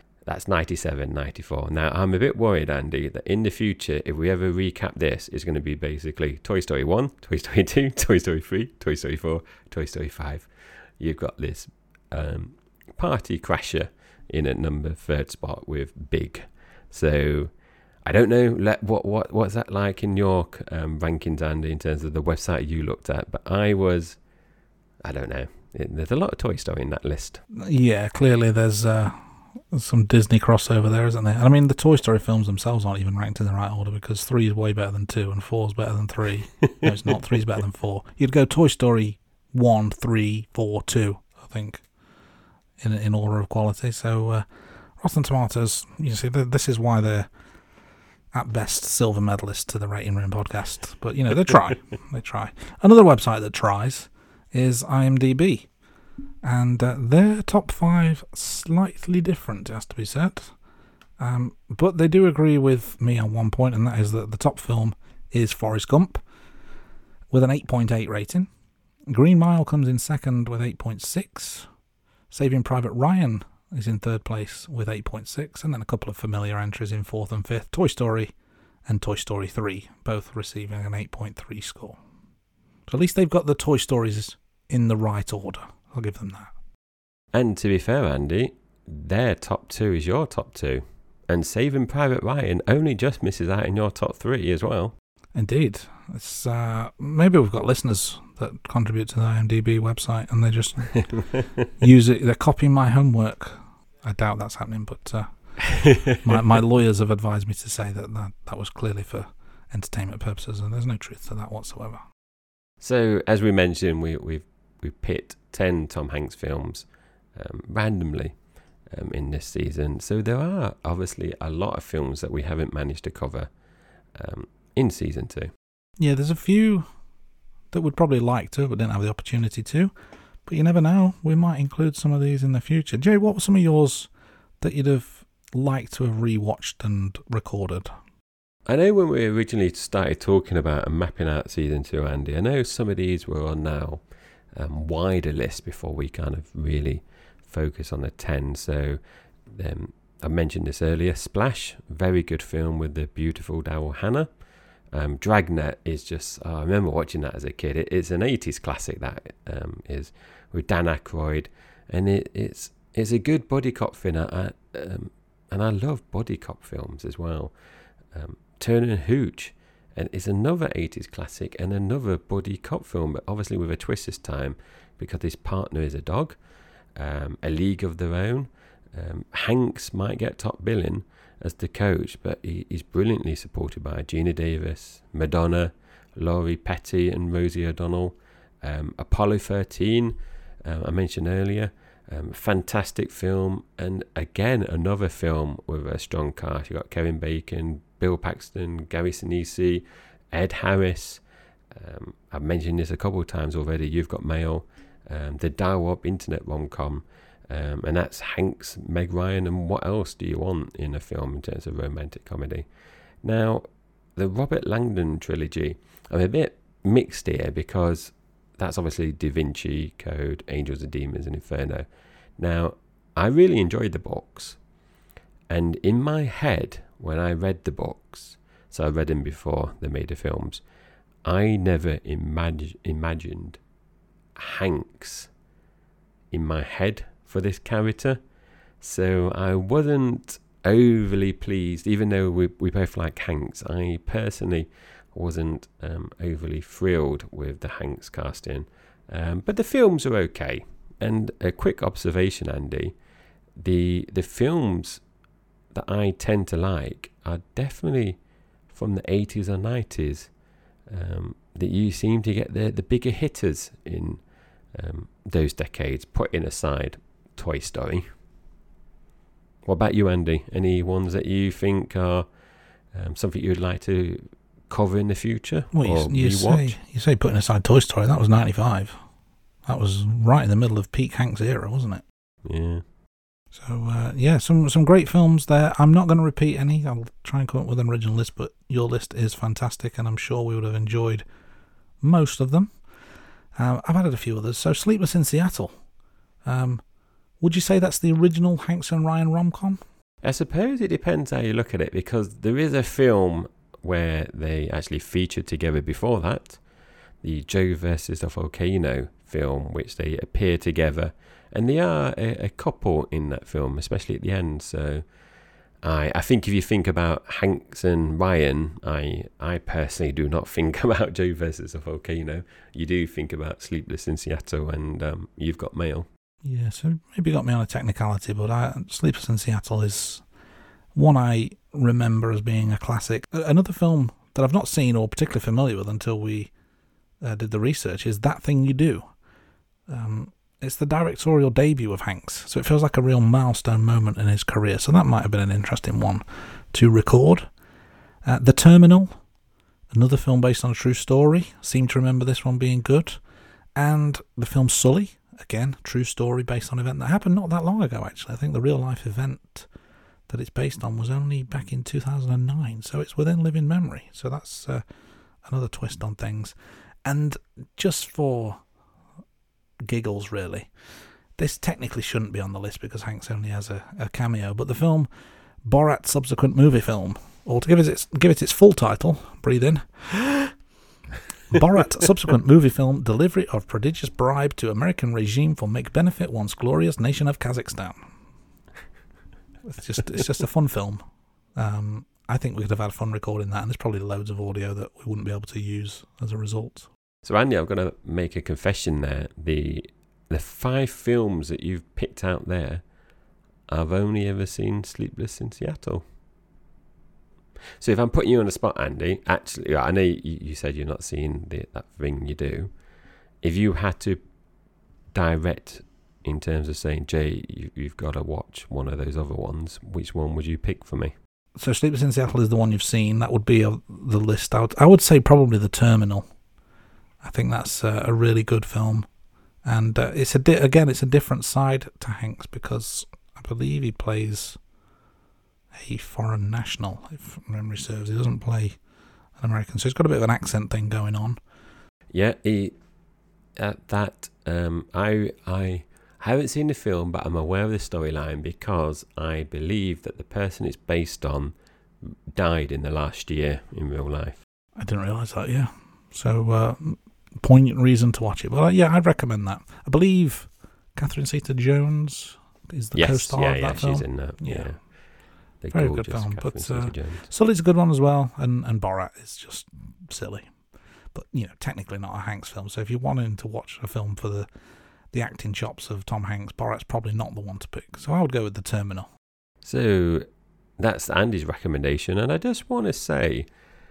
That's 97, 94. Now, I'm a bit worried, Andy, that in the future, if we ever recap this, it's going to be basically Toy Story 1, Toy Story 2, Toy Story 3, Toy Story 4, Toy Story 5. You've got this um, party crasher in at number third spot with Big. So I don't know let, what what what's that like in your um, rankings, Andy, in terms of the website you looked at. But I was, I don't know. It, there's a lot of Toy Story in that list. Yeah, clearly there's uh, some Disney crossover there, isn't there? And I mean, the Toy Story films themselves aren't even ranked in the right order because three is way better than two and four is better than three. no, it's not. Three is better than four. You'd go Toy Story one, three, four, two. I think in in order of quality. So uh, Rotten Tomatoes, you see, this is why they're at best silver medalists to the Rating Room podcast. But you know, they try. they try. Another website that tries is IMDb, and uh, their top five slightly different, it has to be said. Um, but they do agree with me on one point, and that is that the top film is Forrest Gump with an 8.8 rating. Green Mile comes in second with 8.6. Saving Private Ryan is in third place with 8.6, and then a couple of familiar entries in fourth and fifth Toy Story and Toy Story 3, both receiving an 8.3 score. So at least they've got the Toy Stories in the right order. I'll give them that. And to be fair, Andy, their top two is your top two. And Saving Private Ryan only just misses out in your top three as well. Indeed. It's uh, maybe we've got listeners that contribute to the IMDb website and they just use it. They're copying my homework. I doubt that's happening, but uh, my, my lawyers have advised me to say that, that that was clearly for entertainment purposes, and there's no truth to that whatsoever. So, as we mentioned, we we've we pit ten Tom Hanks films um, randomly um, in this season. So there are obviously a lot of films that we haven't managed to cover um, in season two. Yeah, there's a few that would probably like to, but didn't have the opportunity to. But you never know. We might include some of these in the future. Jerry, what were some of yours that you'd have liked to have rewatched and recorded? I know when we originally started talking about and mapping out season two, Andy, I know some of these were on now um, wider list before we kind of really focus on the 10. So um, I mentioned this earlier Splash, very good film with the beautiful Daryl Hannah. Um, Dragnet is just, oh, I remember watching that as a kid. It, it's an 80s classic that um, is with Dan Aykroyd, and it, it's it's a good body cop film. Um, and I love body cop films as well. Um, Turner and Hooch, and it's another 80s classic and another body cop film, but obviously with a twist this time because his partner is a dog. Um, a League of Their Own. Um, Hanks might get top billing as the coach, but he, he's brilliantly supported by Geena Davis, Madonna, Lori Petty, and Rosie O'Donnell. Um, Apollo 13, um, I mentioned earlier. Um, fantastic film, and again another film with a strong cast. You've got Kevin Bacon, Bill Paxton, Gary Sinise, Ed Harris. Um, I've mentioned this a couple of times already. You've got Mail, um, the dial up internet rom com, um, and that's Hanks, Meg Ryan, and what else do you want in a film in terms of romantic comedy? Now, the Robert Langdon trilogy, I'm a bit mixed here because that's obviously Da Vinci Code, Angels and Demons, and Inferno. Now, I really enjoyed the books, and in my head, when I read the books, so I read them before they made the films, I never imag- imagined Hanks in my head for this character. So I wasn't overly pleased, even though we, we both like Hanks. I personally wasn't um, overly thrilled with the Hanks casting. Um, but the films are okay. And a quick observation, Andy the the films that I tend to like are definitely from the 80s or 90s. Um, that you seem to get the, the bigger hitters in um, those decades, putting aside Toy Story. What about you, Andy? Any ones that you think are um, something you'd like to cover in the future Well, you, you say you say putting aside Toy Story. That was ninety five. That was right in the middle of peak Hanks era, wasn't it? Yeah. So uh, yeah, some some great films there. I'm not going to repeat any. I'll try and come up with an original list, but your list is fantastic, and I'm sure we would have enjoyed most of them. Uh, I've added a few others. So Sleepless in Seattle. Um, would you say that's the original Hanks and Ryan rom com? I suppose it depends how you look at it because there is a film where they actually featured together before that, the Joe versus the volcano film, which they appear together, and they are a, a couple in that film, especially at the end. So, I I think if you think about Hanks and Ryan, I I personally do not think about Joe versus the volcano. You do think about Sleepless in Seattle and um, You've Got Mail. Yeah, so maybe got me on a technicality, but I, in Seattle is one I remember as being a classic. Another film that I've not seen or particularly familiar with until we uh, did the research is That Thing You Do. Um, it's the directorial debut of Hanks, so it feels like a real milestone moment in his career. So that might have been an interesting one to record. Uh, the Terminal, another film based on a true story. Seem to remember this one being good. And the film Sully, again, true story based on an event that happened not that long ago, actually. I think the real life event that it's based on was only back in 2009, so it's within living memory. So that's uh, another twist on things. And just for giggles, really, this technically shouldn't be on the list because Hanks only has a, a cameo, but the film Borat's subsequent movie film, or to give it its, give it its full title, breathe in. Borat subsequent movie film delivery of prodigious bribe to American regime for make benefit once glorious nation of Kazakhstan. It's just it's just a fun film. Um, I think we could have had fun recording that, and there's probably loads of audio that we wouldn't be able to use as a result. So Andy, I'm going to make a confession there. The the five films that you've picked out there, I've only ever seen Sleepless in Seattle. So if I'm putting you on the spot, Andy, actually, I know you, you said you're not seeing the, that thing you do. If you had to direct in terms of saying, Jay, you, you've got to watch one of those other ones, which one would you pick for me? So Sleepless in Seattle is the one you've seen. That would be a, the list. I would, I would say probably The Terminal. I think that's a, a really good film, and uh, it's a di- again it's a different side to Hanks because I believe he plays a foreign national, if memory serves. He doesn't play an American, so he's got a bit of an accent thing going on. Yeah, he, at that um, I I haven't seen the film, but I'm aware of the storyline because I believe that the person it's based on died in the last year in real life. I didn't realise that. Yeah, so uh, poignant reason to watch it. But uh, yeah, I'd recommend that. I believe Catherine Zeta-Jones is the yes, co-star yeah, of yeah, that film. she's in that. Yeah, Yeah. The Very good film, Catherine but, uh, Sully's a good one as well, and and Borat is just silly, but you know technically not a Hanks film. So if you're wanting to watch a film for the the acting chops of Tom Hanks, Borat's probably not the one to pick. So I would go with The Terminal. So that's Andy's recommendation, and I just want to say